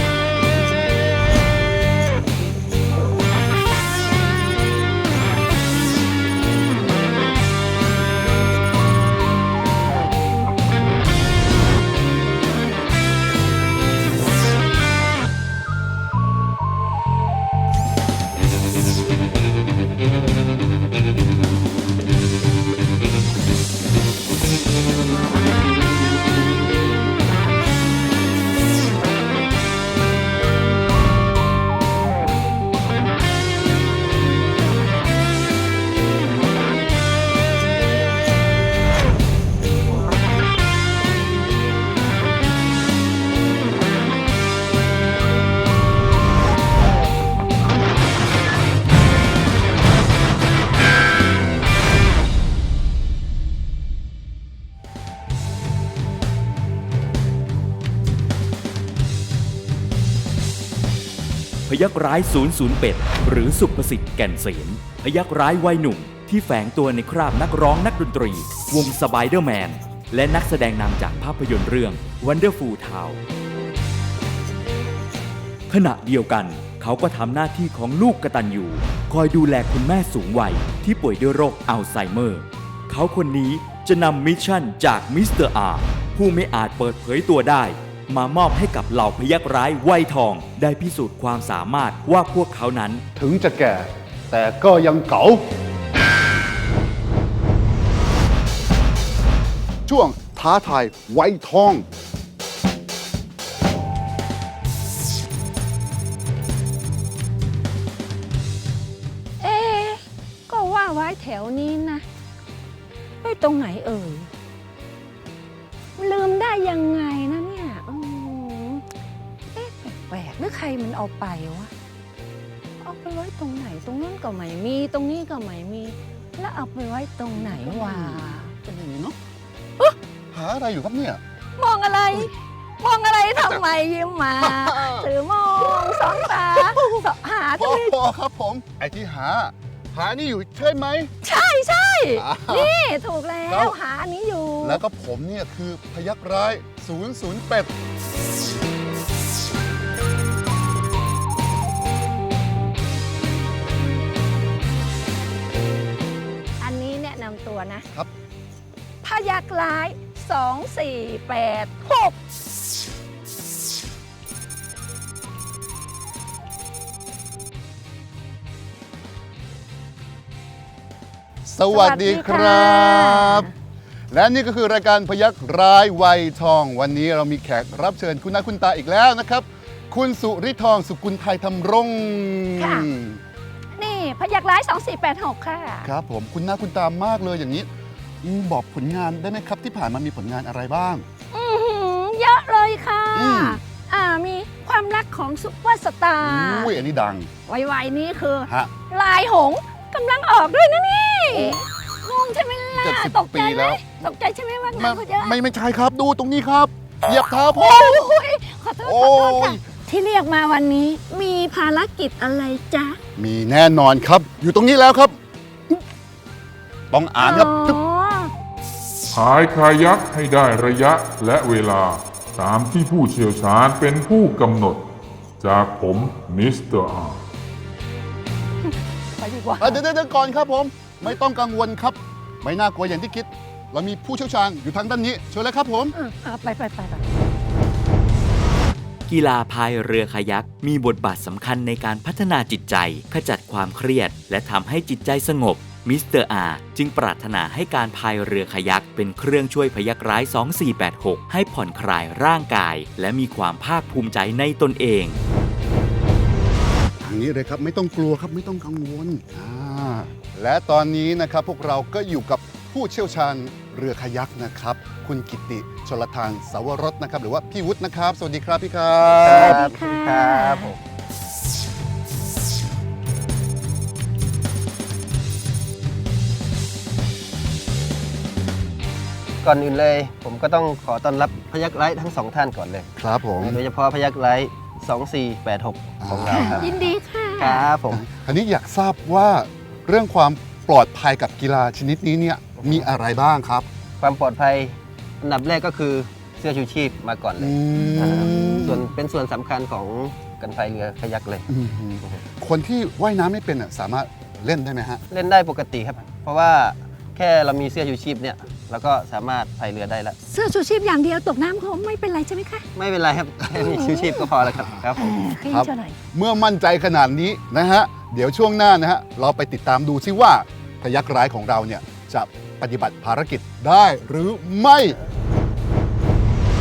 ยักร้าย 008เป็ดหรือสุประสิทธิ์แก่นเสนพยักร้ายวัยหนุ่ม ที่แฝงตัวในคราบนักร้องนักดนตรี วงสไปเดอร์แมน และนักแสดงนำจากภาพยนตร์เรื่อง Wonderful Town ขณะเดียวกันเขาก็ทำหน้าที่ของลูกกระตัญญูคอยดูแลคุณแม่สูงวัย ที่ป่วยด้วยโรคอัลไซเมอร์ เขาคนนี้จะนำมิชชั่นจากมิสเตอร์อาร์ผู้ไม่อาจเปิดเผยตัวได้ มามอบให้กับเหล่าพยักร้ายวัยทอง ได้พิสูจน์ความสามารถว่าพวกเขานั้น ถึงจะแก่ แต่ก็ยังเก๋าช่วงท้าทายไว้ทอง เอ๊ะก็ว่าไว้แถวนี้นะไอ้ยตรงไหนเอ่ยลืมได้ยังไง รือใครมันเอาไปวะ เอาไปไว้ตรงไหนตรงนั้นก็ไม่มีตรงนี้ก็ไม่มี แล้วเอาไปไว้ตรงไหนวะก็ไม่มีเนาะหาอะไรอยู่ครับเนี่ย มองอะไร มองอะไรทำไมยิ้มมาถือมองสองตาสอหาพทำอไมพอครับผม ไอ้ที่หา หานี่อยู่ใช่ไหม ใช่ใช่อ่านี่ ถูกแล้แล้ว วหาอันนี้อยู่ แล้วก็ผมเนี่ยคือพยักร้าย 008เป็ด นะนำตัวนะ ครับพยักร้าย 2 4 8 6 สวัสดีครับ และนี่ก็คือรายการพยักร้ายวัยทอง วันนี้เรามีแขกรับเชิญคุณหน้าคุณตาอีกแล้วนะครับ คุณสุริทองสุกุลไทยทำรงค่ะนี่ พยักร้าย 2 4 8 6 ค่ะ ครับผมคุณหน้าคุณตามากเลยอย่างนี้อืมบอกผลงานได้ไหมครับ ที่ผ่านมามีผลงานอะไรบ้าง อือหือเยอะเลยค่ะ อืม อ่า มีความรักของซุปเปอร์สตาร์อุ้ยอันนี้ดังไวๆนี้คือ ฮะ ลายหงส์กำลังออกด้วยนะนี่งงใช่ไหมล่ะเจ็ดสิบตกใจปีไหแล้มวตกใจใช่ไหมว่าไม่งานเขาเยอะไม่ไม่ใช่ครับดูตรงนี้ครับเหยียบเท้าผโอ้มยขอโทษโอ้ขอโทษยค่ะที่เรียกมาวันนี้มีภารกิจอะไรจ๊ะ มีแน่นอนครับ อยู่ตรงนี้แล้วครับ ต้องอ่านครับอ๋อพายคายักให้ได้ระยะและเวลา ตามที่ผู้เชี่ยวชาญเป็นผู้กำหนด จากผมมิสเตอร์อาร์ไปดีกว่าอะเดี๋ยวเดี๋ยวเดี๋ยวก่อนครับผม ไม่ต้องกังวลครับ ไม่น่ากลัวอย่างที่คิด เรามีผู้เชี่ยวชาญอยู่ทางด้านนี้ เชิญเลยครับผมเออเอาไปไปไปไป กีฬาพายเรือคายัก มีบทบาทสำคัญในการพัฒนาจิตใจ ขจัดความเครียด และทำให้จิตใจสงบมิสเตอร์อาจึงปรารถนาให้การพายเรือคายักเป็นเครื่องช่วยพยักร้าย 2486 ให้ผ่อนคลายร่างกาย และมีความภาคภูมิใจในตนเองทางนี้เลยครับไม่ต้องกลัวครับไม่ต้องกังวลอ่าและตอนนี้นะครับพวกเราก็อยู่กับผู้เชี่ยวชาญ เรือขยักนะครับ คุณกิติชลทานสาวรสนะครับ หรือว่าพี่วุฒินะครับ สวัสดีครับพี่ครับสวัสดีครับผม ก่อนอื่นเลย ผมก็ต้องขอต้อนรับพยักไร้ทั้งสองท่านก่อนเลย ครับผม โดยเฉพาะพยักไร้2486 ของเราครัยินดีค่ะ ครับผม อันนี้อยากทราบว่าเรื่องความปลอดภัยกับกีฬาชนิดนี้เนี่ย มีอะไรบ้างครับ ความปลอดภัยอันดับแรกก็คือเสื้อชูชีพมาก่อนเลอืยอ่ามส่วนเป็นส่วนสำคัญของการพายเรือคายักเลย อืมคนที่ว่ายน้ำไม่เป็นอะสามารถเล่นได้ไหมฮะ เล่นได้ปกติครับ เพราะว่าแค่เรามีเสื้อชูชีพเนี่ยเราก็สามารถพายเรือได้แล้ว เสื้อชูชีพอย่างเดียวตกน้ำคงไม่เป็นไรใช่ไหมคะไม่เป็นไรครับ แค่มีชูชีพก็พอแล้วครับครับผมแค่ครันี้บเท่าไหร่อย เมื่อมั่นใจขนาดนี้นะฮะ เดี๋ยวช่วงหน้านะฮะ เราไปติดตามดูซิว่าพยักร้ายของเราเนี่ยจะ ปฏิบัติภารกิจได้หรือไม่